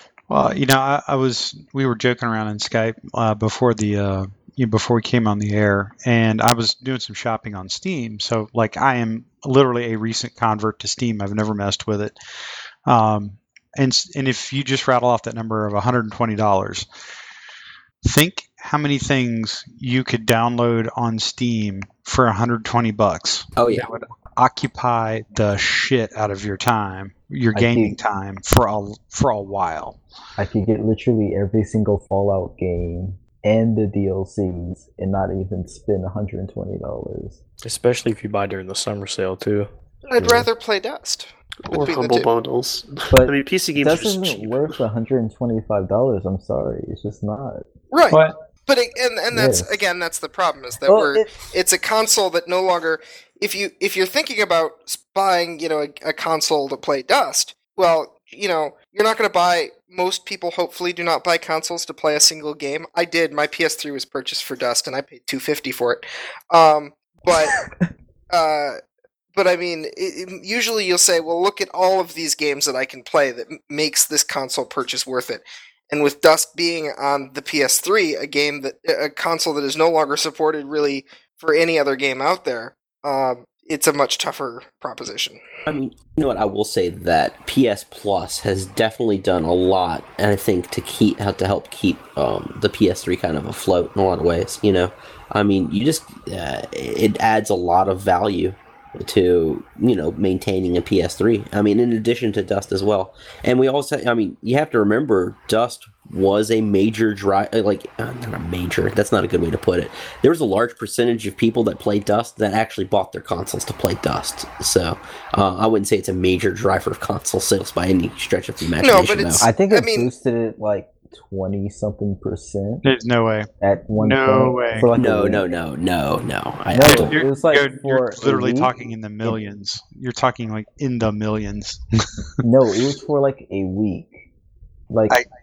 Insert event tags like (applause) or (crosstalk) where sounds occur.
Well, you know, I, I was we were joking around in Skype uh, before the uh, you know, before we came on the air, and I was doing some shopping on Steam. So, like, I am literally a recent convert to Steam. I've never messed with it. Um, and and if you just rattle off that number of 120 dollars, think how many things you could download on Steam for 120 bucks. Oh yeah, That would occupy the shit out of your time, your gaming time for a for a while. I could get literally every single Fallout game and the DLCs and not even spend $120. Especially if you buy during the summer sale too. I'd Yeah. rather play Dust. would or be the humble bundles. (laughs) But I mean, PC games are That just isn't cheap. worth $125. I'm sorry. It's just not. Right. But But it, and and that's Yeah. again that's the problem is that Well, we're it- it's a console that no longer if you if you're thinking about buying you know a, a console to play Dust, well you know you're not going to buy. Most people hopefully do not buy consoles to play a single game. I did. My PS3 was purchased for Dust, and I paid two fifty for it. Um, but (laughs) uh, but I mean, it, it- usually you'll say, well, look at all of these games that I can play that m- makes this console purchase worth it. And with Dust being on the PS3, a game that a console that is no longer supported really for any other game out there, um, it's a much tougher proposition. I mean, you know what? I will say that PS Plus has definitely done a lot, and I think to keep to help keep um, the PS3 kind of afloat in a lot of ways. You know, I mean, you just uh, it adds a lot of value to you know maintaining a PS3. I mean, in addition to Dust as well, and we also, I mean, you have to remember Dust was a major drive, like uh, not a major. That's not a good way to put it. There was a large percentage of people that played Dust that actually bought their consoles to play Dust. So uh, I wouldn't say it's a major driver of console sales by any stretch of the imagination. No, but it's- though. I think I it mean- boosted it like 20 something percent there's no way. at one No point. way. For like no, no, no, no, no. I, No, I don't. it was like you're, you're literally week, talking in the millions. You're talking like in the millions. (laughs) No, it was for like a week. Like I